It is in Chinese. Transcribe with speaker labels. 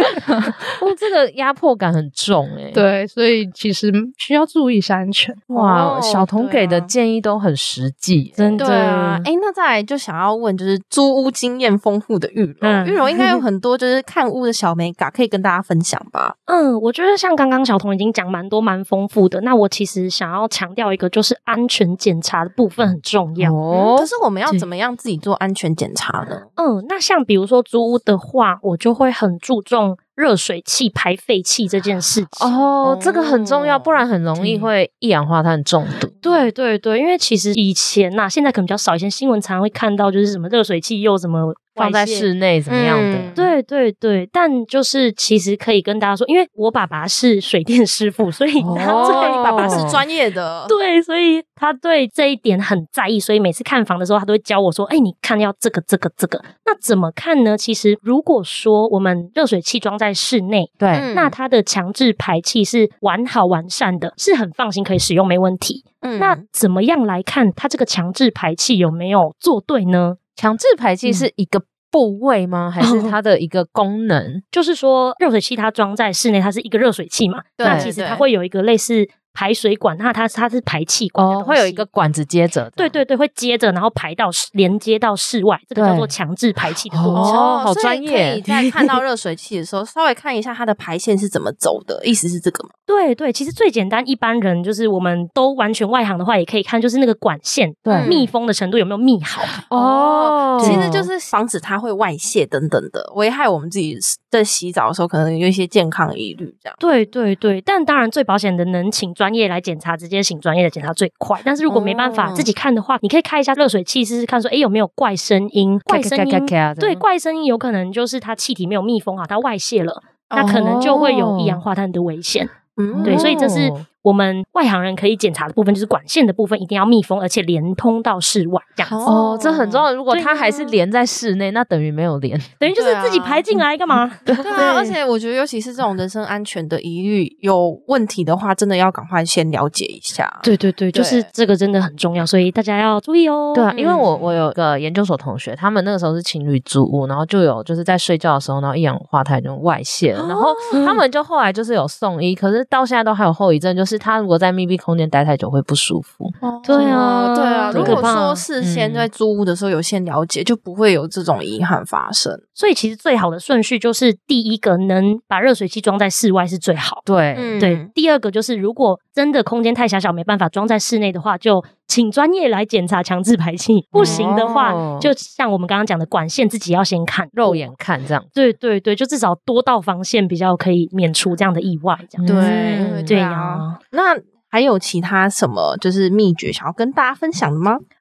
Speaker 1: 哦，这个压迫感很重哎。，
Speaker 2: 对，所以其实需要注意一下安全。
Speaker 1: 哇，
Speaker 3: 哦
Speaker 1: 小童
Speaker 3: 对
Speaker 1: 给的
Speaker 3: 啊
Speaker 1: 建议都很实际欸。
Speaker 4: 真
Speaker 3: 对啊
Speaker 4: 的，，
Speaker 3: 哎，那再来就想要问，就是租屋经验丰富的玉
Speaker 4: 嗯
Speaker 3: 龙，玉龙应该 有很多就是看屋的小美感，可以跟大家分享吧？
Speaker 4: 嗯，我觉得像刚刚小童已经讲蛮多蛮丰富的，那我其实想要强调一个，就是安全检查的部分很重要。
Speaker 1: 哦
Speaker 3: 嗯可，是我们要
Speaker 1: 对
Speaker 3: 怎么样自己做安全检查呢？
Speaker 4: 嗯，那像比如说租屋的话，我就会很注重热水器排废气这件事情。
Speaker 1: 哦，这个很重要，不然很容易
Speaker 4: 对
Speaker 1: 会一氧化碳中毒。
Speaker 4: 对对对，因为其实以前呐、现在可能比较少，以前新闻常常会看到就是什么热水器又什么
Speaker 1: 放
Speaker 4: 外
Speaker 1: 在
Speaker 4: 泄
Speaker 1: 室内怎么样的？
Speaker 3: 嗯
Speaker 4: 对对对，但就是其实可以跟大家说，因为我爸爸是水电师傅，所以 他
Speaker 1: 哦
Speaker 4: 对爸爸是
Speaker 1: 哦
Speaker 3: 专业的，
Speaker 4: 对，所以他对这一点很在意，所以每次看房的时候，他都会教我说：“哎、你看要这个、这个、这个。”那怎么看呢？其实如果说我们热水器装在室内，
Speaker 1: 对，
Speaker 3: 嗯
Speaker 4: 那它的强制排气是完好完善的，是很放心可以使用，没问题。
Speaker 3: 嗯
Speaker 4: 那
Speaker 1: 哦
Speaker 4: 怎么样来看它这个强制排气有没有做对呢？
Speaker 1: 强制排气是一个部位吗？还是它的一个功能？
Speaker 4: 就是说热水器它装在室内，它是一个热水器嘛，
Speaker 3: 对
Speaker 4: 那其实
Speaker 3: 对
Speaker 4: 它会有一个类似排水管，那它它是排气管的
Speaker 1: 哦，
Speaker 4: 东
Speaker 1: 会有一
Speaker 4: 西
Speaker 1: 个。管子接着的。
Speaker 4: 对对对，会接着，然后排到室连接到室外，这个叫做
Speaker 1: 对
Speaker 4: 强制排气的过程。
Speaker 1: 哦好
Speaker 3: 所以
Speaker 1: 专业
Speaker 3: 可以 在看到热水器的时候，稍微看一下它的排线是怎么走的，意思是这个吗？
Speaker 4: 对对，其实最简单，一般人就是我们都完全外行的话，也可以看就是那个管线
Speaker 1: 对
Speaker 3: 嗯
Speaker 4: 密封的程度有没有密好。啊
Speaker 1: 哦，
Speaker 3: 其实就是防止它会外泄等等的，危害我们自己在洗澡的时候可能有一些健康疑虑，这样。
Speaker 4: 对对对，但当然最保险的能请专业来检查，直接请专业的检查最快。但是如果没办法
Speaker 3: 哦
Speaker 4: 自己看的话，你可以开一下热水器试试看说，诶哎有没有怪声音？怪声音
Speaker 1: 咔咔咔咔的
Speaker 4: 对，怪声音有可能就是它气体没有密封好，它外泄了，那可能就会有一氧化碳的危险。
Speaker 3: 嗯
Speaker 4: 对，所以这是
Speaker 1: 哦
Speaker 4: 我们外行人可以检查的部分，就是管线的部分一定要密封，而且连通到室外，这样子、
Speaker 1: 哦，这很重要。如果
Speaker 4: 对
Speaker 1: 它还是
Speaker 4: 啊
Speaker 1: 连在室内，那等于没有连。
Speaker 4: 等于就是自己
Speaker 3: 对啊
Speaker 4: 排进来干嘛？
Speaker 3: 对啊，而且我觉得，尤其是这种人身安全的疑虑有问题的话，真的要赶快先了解一下。
Speaker 4: 对对对，就是
Speaker 3: 对
Speaker 4: 这个真的很重要，所以大家要注意哦。
Speaker 1: 对啊，因为
Speaker 3: 嗯
Speaker 1: 我我有个研究所同学，他们那个时候是情侣租屋，然后就有就是在睡觉的时候，然后一氧化碳就外泄了，然后他们就后来就是有送医，可是到现在都还有后遗症，就是他如果在密闭空间待太久会不舒服。
Speaker 4: 对啊
Speaker 3: 对啊。
Speaker 4: 很
Speaker 3: 如
Speaker 4: 可
Speaker 3: 果
Speaker 4: 怕嗯
Speaker 3: 说事先在租屋的时候有先了解，就不会有这种遗憾发生。
Speaker 4: 所以其实最好的顺序就是第一个能把热水器装在室外是最好。
Speaker 1: 对，
Speaker 3: 嗯
Speaker 4: 对，第二个就是如果真的空间太狭小，没办法装在室内的话，就请专业来检查强制排气。不行的话，
Speaker 1: 哦
Speaker 4: 就像我们刚刚讲的，管线自己要先看
Speaker 1: 肉眼。看这样。
Speaker 4: 对对对，就至少多道防线比较可以免除这样的意外。这样
Speaker 1: 嗯
Speaker 4: 子
Speaker 3: 对
Speaker 1: 嗯
Speaker 4: 对
Speaker 3: 对
Speaker 4: 呀、
Speaker 3: 啊。那还有其他什么就是秘诀想要跟大家分享的吗？